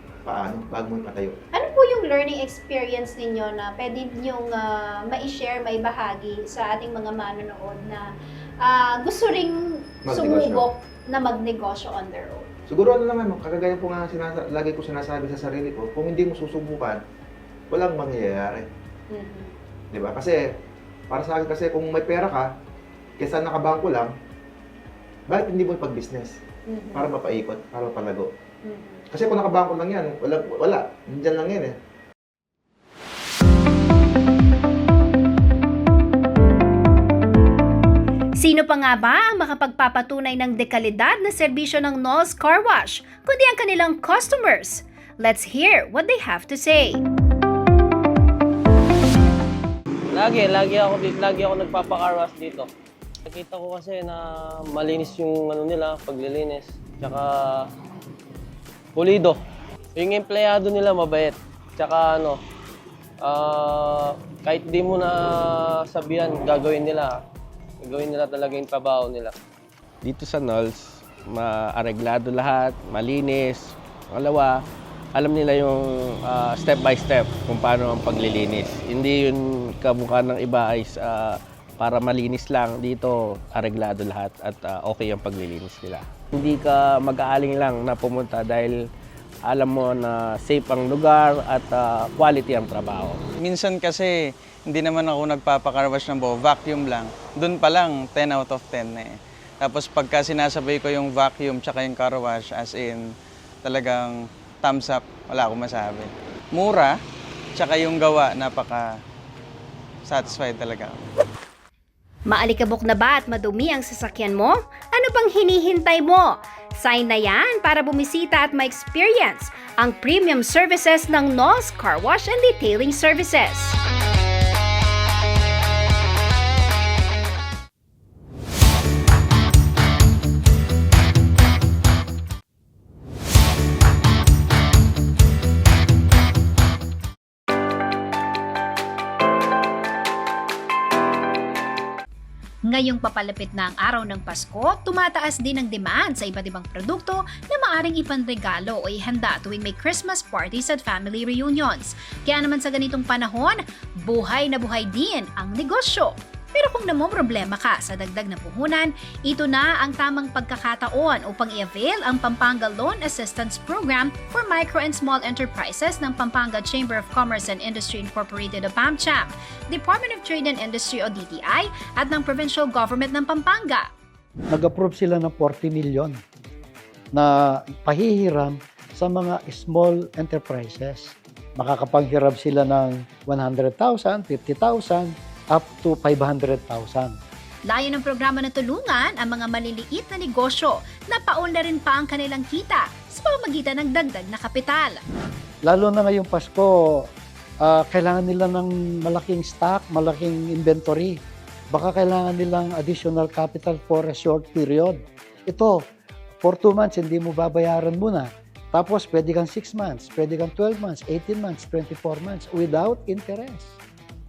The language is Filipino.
paano, bago mo ipatayo. Ano po yung learning experience ninyo na pwede nyong ah, ma-share, maibahagi sa ating mga manonood na ah, gusto ring sumubok na magnegosyo on their own? Siguro ano naman, kagaya po nga sinasa- lagi ko sinasabi sa sarili ko, kung hindi mo susubukan, walang mangyayari. Mhm. Di ba? Kasi Para sa akin kasi kung may pera ka, kesa nakabangko lang, bakit hindi mo pag-business? Para mapaikot, para mapalago. Kasi kung nakabangko lang yan, wala, wala. Nandyan lang yan eh. Sino pa nga ba ang makapagpapatunay ng dekalidad na serbisyo ng Knowles Car Wash, kundi ang kanilang customers? Let's hear what they have to say. Lagi, lagi ako lagi ako nagpapa-car wash dito. Nakita ko kasi na malinis yung ano nila, paglilinis. Tsaka pulido. Yung empleyado nila mabait. Tsaka ano, ah, kahit di mo na sabihan, gagawin nila. Gagawin nila talaga yung trabaho nila. dito sa Knolls, maareglado lahat, malinis. Pangalawa, alam nila yung ah, step by step kung paano ang paglilinis. Hindi yun kamukha ng iba ay ah, para malinis lang. Dito, areglado lahat at ah, okay ang paglilinis nila. Hindi ka mag-aaling lang na pumunta dahil alam mo na safe ang lugar at ah, quality ang trabaho. Minsan kasi hindi naman ako nagpapakarwash ng buo, vacuum lang. Doon pa lang, 10 out of 10 na eh. Tapos pagka sinasabay ko yung vacuum tsaka yung car wash, as in talagang thumbs up, wala akong masabi. Mura, tsaka yung gawa, napaka satisfied talaga ako. Maalikabok na ba at madumi ang sasakyan mo? Ano pang hinihintay mo? Sign na yan para bumisita at ma-experience ang premium services ng Knowles Car Wash and Detailing Services. Ngayong papalapit na ang araw ng Pasko, tumataas din ang demand sa iba't ibang produkto na maaring ipanregalo o ihanda tuwing may Christmas parties at family reunions. Kaya naman sa ganitong panahon, buhay na buhay din ang negosyo. Pero kung namomroblema ka sa dagdag na puhunan, ito na ang tamang pagkakataon upang i-avail ang Pampanga Loan Assistance Program for Micro and Small Enterprises ng Pampanga Chamber of Commerce and Industry Incorporated o PAMCHAM, Department of Trade and Industry o DTI at ng Provincial Government ng Pampanga. nag-approve sila ng 40 million na pahihiram sa mga small enterprises. Makakapanghiram sila ng 100,000, 50,000, up to 500,000. Layo ng programa na tulungan ang mga maliliit na negosyo na paunlarin pa ang kanilang kita sa pamamagitan ng dagdag na kapital. Lalo na ngayong Pasko, ah, kailangan nila ng malaking stock, malaking inventory. Baka kailangan nilang additional capital for a short period. Ito, for 2 months, hindi mo babayaran muna. Tapos, pwede kang 6 months, pwede kang 12 months, 18 months, 24 months without interest.